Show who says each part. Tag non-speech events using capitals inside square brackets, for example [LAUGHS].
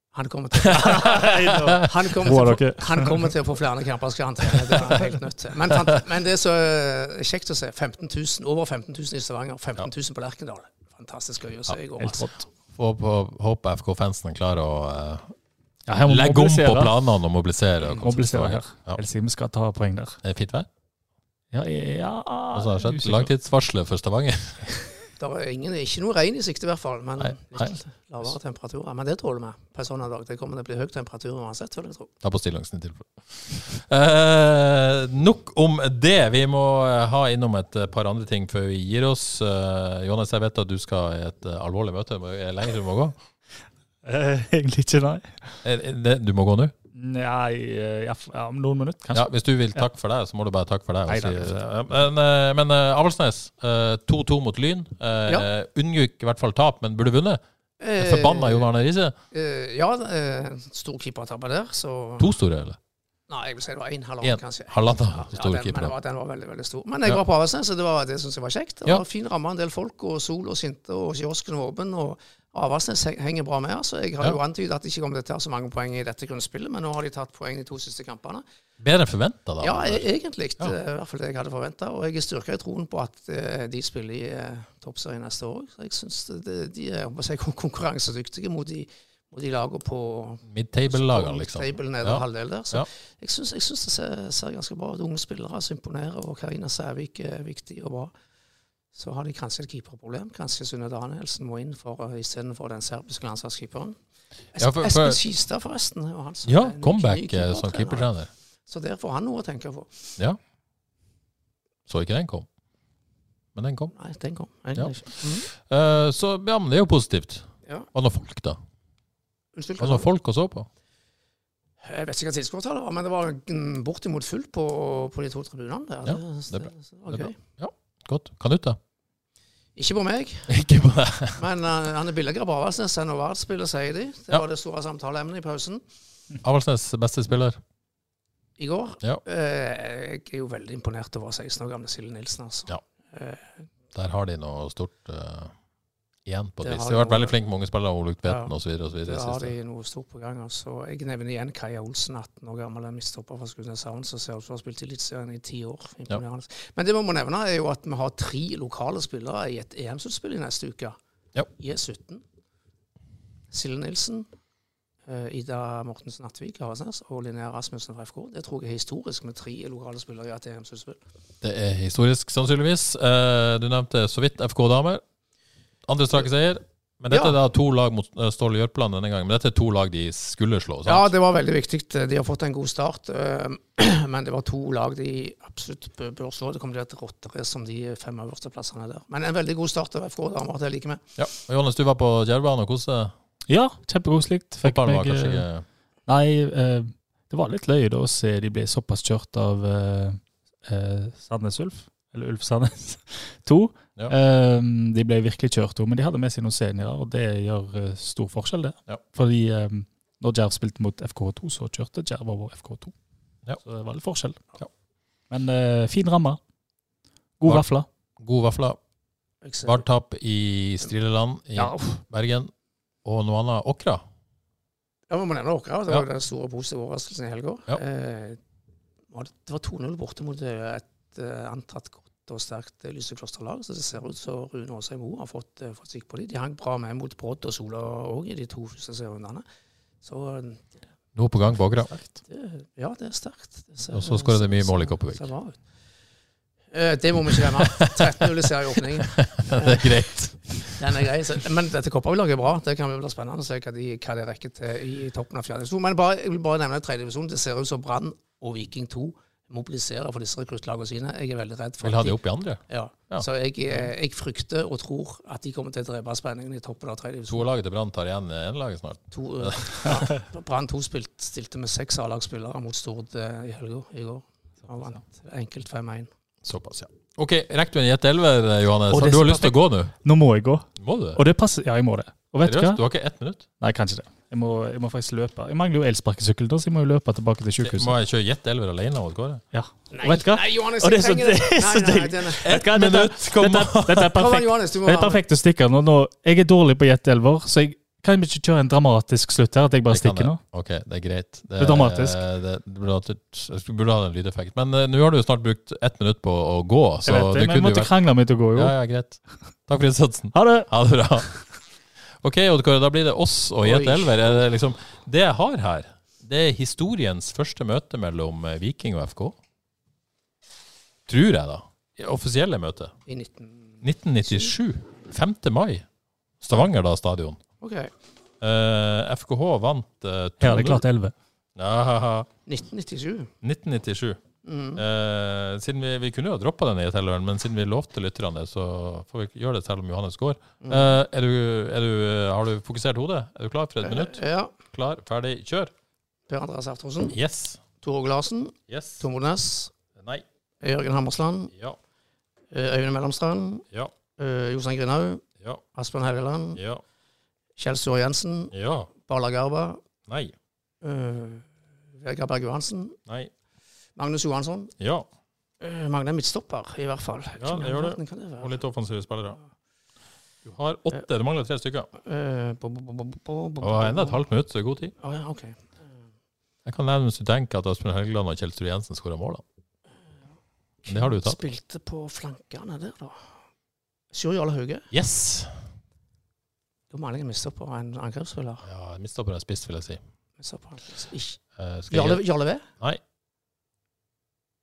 Speaker 1: Han kommer til, [LAUGHS] han kommer til, han kommer til å få flere kampers karantene. Det er han helt nødt til. Men, men det er så eh, kjekt å se. 15 000, over 15 000 i Stavanger, 15 000 på Lerkendal. Fantastisk gøy å se i går.
Speaker 2: Helt
Speaker 1: Altså.
Speaker 2: rått.
Speaker 3: Få på- Håper FK-fansen klarer å eh,
Speaker 2: Ja, her
Speaker 3: legge om på planene og mobilisere. og
Speaker 2: Mobilisere her.
Speaker 3: Ja.
Speaker 2: Helst vi skal ta poeng der.
Speaker 3: Er det fint vær?
Speaker 2: Ja, ja
Speaker 3: skjedd? Langtidsvarselet for Stavanger? [LAUGHS]
Speaker 1: Det er ingen, ikke noe regn i sikte, i hvert fall. Men
Speaker 3: Nei, nei.
Speaker 1: lavere temperaturer. Men det tåler vi på en sånn dag. Det kommer til å bli høy temperatur uansett, vil jeg tro.
Speaker 3: Ta på stillongsen i tilfelle. Eh, nok om det. Vi må eh, ha innom et eh, par andre ting før vi gir oss. Eh, Johannes, jeg vet at du skal i et eh, alvorlig møte. Er det lenger du må gå?
Speaker 2: Eh, egentlig ikke, nei.
Speaker 3: Det, du må gå nå?
Speaker 2: Nei, eh, ja, om noen minutter,
Speaker 3: Ja, hvis du vil takke for deg, så må du bare takke for deg.
Speaker 2: Nei,
Speaker 3: Nei, men eh, men eh, Avaldsnes, eh, 2-2 mot Lyn.
Speaker 1: Ja.
Speaker 3: Unngikk i hvert fall tap, men burde vunnet. Forbanna Jon Arne Riise.
Speaker 1: ja, stor keepertabbe der, så
Speaker 3: To store, eller?
Speaker 1: Nei, jeg vil si det var én
Speaker 3: En.
Speaker 1: halvannen, kanskje.
Speaker 3: Halvannen
Speaker 1: Ja, den, men var, den var veldig veldig stor. Men jeg var på Avaldsnes, så det, var, det syns jeg var kjekt. Det
Speaker 3: Ja.
Speaker 1: var Fin ramme, en del folk, og sol og sinte, og kiosken var åpen. og Avaldsnes henger bra med. altså. Jeg har
Speaker 3: Ja.
Speaker 1: jo antydet at de ikke kommer til å ta så mange poeng i dette grunnspillet, men nå har de tatt poeng de to siste kampene.
Speaker 3: Bedre enn forventa, da.
Speaker 1: Ja, jeg, egentlig.
Speaker 3: Ja.
Speaker 1: eh, I hvert fall det jeg hadde forventa. Og jeg er styrka i troen på at eh, de spiller i uh, toppserien neste år. Så jeg syns de er si, [LAUGHS] konkurransedyktige mot de, mot de lagene på
Speaker 3: Mid-table-lagene, liksom.
Speaker 1: Table nede
Speaker 3: Ja.
Speaker 1: halvdel der. Så
Speaker 3: Ja.
Speaker 1: jeg syns, jeg syns det ser, ser ganske bra ut. Unge spillere som imponerer, og Karina Sævik er viktig og bra. Så har de kanskje et keeperproblem. Kanskje Sunne Danielsen må inn for, uh, istedenfor den serbiske landslagskeeperen.
Speaker 3: Ja, for- for-
Speaker 1: Espen Skistad, forresten. han
Speaker 3: Ja, comeback eh, som
Speaker 1: keepertrener. Så der får han noe å tenke på.
Speaker 3: Ja. Så ikke den kom. Men den kom.
Speaker 1: Nei, den kom.
Speaker 3: Ja.
Speaker 1: Mm.
Speaker 3: Eh, så ja, men det er jo positivt.
Speaker 1: Ja.
Speaker 3: Var det folk, da?
Speaker 1: Unnskyld.
Speaker 3: Var det folk å så på?
Speaker 1: Jeg vet ikke hva tilskuertallet var, men det var bortimot fullt på, på de to tribunene der.
Speaker 3: Ja,
Speaker 1: det,
Speaker 3: det
Speaker 1: det, det, det,
Speaker 3: det det,
Speaker 1: Det.
Speaker 3: Godt. Kanuta?
Speaker 1: Ikke på meg, [LAUGHS]
Speaker 3: Ikke på deg.
Speaker 1: men uh, han er billigere på Avaldsnes enn Ovard-spiller, sier de. Det
Speaker 3: Ja.
Speaker 1: var det store samtaleemnet i pausen
Speaker 3: Avaldsnes beste spiller?
Speaker 1: i går.
Speaker 3: Ja.
Speaker 1: Uh, jeg er jo veldig imponert over 16 år gamle Silje Nilsen, altså.
Speaker 3: Ja.
Speaker 1: Eh,
Speaker 3: Der har de noe stort eh, igjen, på et
Speaker 1: Det
Speaker 3: vis. De har vært veldig flinke mange spillere, Ole Tvedten
Speaker 1: Ja.
Speaker 3: osv. Det
Speaker 1: der har de noe stort på gang. altså. Jeg nevner igjen Kaja Olsen, 18 år gammel, midtstopper fra Skudeneshavn, som ser ut som har spilt Eliteserien i ti år. Ja. Men det vi må nevne, er jo at vi har tre lokale spillere i et EM-sluttspill i neste uke.
Speaker 3: Ja.
Speaker 1: I E17. Silje Nilsen, eh, Ida Mortensen Havasnes og Linnea Rasmussen fra FK. Det tror jeg er historisk med tre lokale spillere i et EM-sluttspill.
Speaker 3: Det er historisk, sannsynligvis. Eh, du nevnte så vidt FK damer. Andre strake seier. Men dette
Speaker 1: Ja.
Speaker 3: er da to lag mot eh, Ståle Jørpeland denne gangen. Men dette er to lag de skulle slå. sant?
Speaker 1: Ja, det var veldig viktig. De har fått en god start. eh, [CLEARS THROAT] Men det var to lag de absolutt bør slå. Det kommer til et rotterace om de fem øverste plassene der. Men en veldig god start av FK damer. Det liker vi.
Speaker 3: Ja. Og Johannes, du var på Djervbanen og koste.
Speaker 2: Ja, kjempekoselig. Fikk
Speaker 3: Fotballen var kanskje
Speaker 2: eh,
Speaker 3: ikke
Speaker 2: Nei, det var litt løye å se de ble såpass kjørt av Sandnes Ulf, eller Ulf Sandnes [LAUGHS] 2.
Speaker 3: Ja.
Speaker 2: Um, de ble virkelig kjørt, også, men de hadde med seg noen seniorer, og det gjør uh, stor forskjell, det.
Speaker 3: Ja.
Speaker 2: Fordi um, når Jerv spilte mot FK2, så kjørte Jerv over FK2.
Speaker 3: Ja.
Speaker 2: Så det var litt forskjell.
Speaker 3: Ja.
Speaker 2: Men uh, fin ramme. God
Speaker 3: vafla. God.
Speaker 1: Jeg
Speaker 3: Vartap i Strilleland i
Speaker 2: Ja.
Speaker 3: Bergen. Og noe annet. Åkra.
Speaker 1: Ja, vi må nevne Åkra. Det
Speaker 3: Ja.
Speaker 1: var den store positive overraskelsen i helga.
Speaker 3: Ja.
Speaker 1: Eh, det det var 2-0 borte mot eh, et eh, antatt godt og sterkt eh, Lysekloster-lag. Så det ser ut som Rune Aasheim Moe har fått, eh, fått sikk på dem. De hang bra med mot Brodd og Sola òg i de to første serierundene. Så
Speaker 3: Noe på gang bak,
Speaker 1: da. ja, det er sterkt. Det ser-
Speaker 3: Og så skal det mye mål i Kopervik.
Speaker 1: Det må vi ikke glemme. [LAUGHS] 13-0 i serieåpningen. [LAUGHS]
Speaker 3: det er greit.
Speaker 1: Den er grei. Men dette Kopervik-laget er bra. Det kan bli spennende å se hva de, hva de rekker til i toppen av fjerde divisjon. Men bare, jeg vil bare nevne tredje divisjon. Det ser ut som Brann og Viking 2 mobiliserer for disse rekruttlagene sine. Jeg er veldig redd for
Speaker 3: Vil ha det opp i andre?
Speaker 1: Ja.
Speaker 3: Ja.
Speaker 1: Så jeg, eh, jeg frykter og tror at de kommer til å drepe spenningen i toppen av tredje divisjon.
Speaker 3: laget til Brann tar igjen enelaget snart.
Speaker 1: To, eh, ja, [LAUGHS] Brann 2 spilt, stilte med seks A-lagsspillere mot Stord eh, i helga i går. Og vant enkelt 5-1.
Speaker 3: Såpass, ja. Ok, rekker du en jet elver, Johannes? Har du har lyst til å gå nå?
Speaker 2: Nå må jeg gå.
Speaker 3: Må du?
Speaker 2: Og det passer Ja, jeg må det. Og vet du
Speaker 3: Seriøst?
Speaker 2: hva?
Speaker 3: Du har ikke ett minutt?
Speaker 2: Nei, kanskje det. Jeg må, jeg må faktisk løpe. Jeg mangler jo elsparkesykkel, så jeg må jo løpe tilbake til sykehuset.
Speaker 3: Må jeg kjøre jet elver alene går det?
Speaker 2: Ja. Og vet du hva?
Speaker 1: Nei, Johannes,
Speaker 2: Og det er
Speaker 1: jeg
Speaker 2: så-
Speaker 1: trenger
Speaker 2: det er så
Speaker 1: Nei, nei, er-
Speaker 2: Vet? Dette,
Speaker 3: kom
Speaker 2: dette, dette er perfekt.
Speaker 1: Johannes,
Speaker 2: Det er perfekt å stikke nå. nå. Jeg er dårlig på gjettelver, så jeg kan ikke kjøre en dramatisk slutt her? At jeg bare
Speaker 3: Det
Speaker 2: stikker nå?
Speaker 3: Ok, det er greit. Det,
Speaker 2: Det er dramatisk.
Speaker 3: Det, det burde hatt burde ha en lydeffekt. Men uh, nå har du jo snart brukt ett minutt på å gå, så
Speaker 2: Jeg vet det,
Speaker 3: det
Speaker 2: men jeg måtte
Speaker 3: vært
Speaker 2: krangle meg til å gå, jo.
Speaker 3: Ja, ja, greit. Takk for innsatsen.
Speaker 2: Ha det!
Speaker 3: Ha det bra. Ok, Odd da blir det oss og Jet Elver. Er det, liksom, det jeg har her, det er historiens første møte mellom eh, Viking og FK. Tror jeg, da. I Offisielle møte.
Speaker 1: I 19...
Speaker 3: 1997. 5. mai. Stavanger da stadion.
Speaker 1: Ok.
Speaker 3: Uh, FKH vant uh,
Speaker 2: Her er det klart 11.
Speaker 3: Ja,
Speaker 1: 1997.
Speaker 3: 1997.
Speaker 1: Mm.
Speaker 3: Eh, siden vi, vi kunne jo ha droppa den i Telleren, men siden vi lovte lytterne så får vi gjøre det selv om Johannes går.
Speaker 1: Mm.
Speaker 3: Eh, er du, er du, har du fokusert hodet? Er du klar for et minutt?
Speaker 1: Ja.
Speaker 3: Klar, ferdig, kjør.
Speaker 1: Per Andreas Ertrosen.
Speaker 3: Yes.
Speaker 1: Tore Glasen Larsen.
Speaker 3: Yes.
Speaker 1: Tom Odnes.
Speaker 3: Nei.
Speaker 1: Jørgen Hammersland.
Speaker 3: Ja.
Speaker 1: eh, Øyvind Mellomstrand.
Speaker 3: Ja.
Speaker 1: eh, Jostein Grinaug.
Speaker 3: Ja.
Speaker 1: Asbjørn Helgeland.
Speaker 3: Ja.
Speaker 1: Kjell Sture Jensen.
Speaker 3: Ja.
Speaker 1: Bala Garba.
Speaker 3: Nei.
Speaker 1: Uh, Vegard Berg Johansen.
Speaker 3: Nei.
Speaker 1: Magnus Johansson.
Speaker 3: Ja.
Speaker 1: Uh, mangler midtstopper, i hvert fall.
Speaker 3: Ja, det gjør det. Og litt offensive spillere. Du har åtte. Det mangler tre stykker.
Speaker 1: Eh,
Speaker 3: Og enda et halvt minutt, så det er god tid.
Speaker 1: Å, ja, ok.
Speaker 3: Jeg kan du tenker at Asbjørn Helgeland og Kjell Sture Jensen skåra mål. da. Det har du tatt.
Speaker 1: Spilte på flankene der, da. Sjur Jarle Hauge.
Speaker 3: Yes!
Speaker 1: Da må jeg miste på og en angrepsspiller.
Speaker 3: Ja, Midtstopper er spiss, vil jeg si. Eh,
Speaker 1: Jarle V?
Speaker 3: Nei.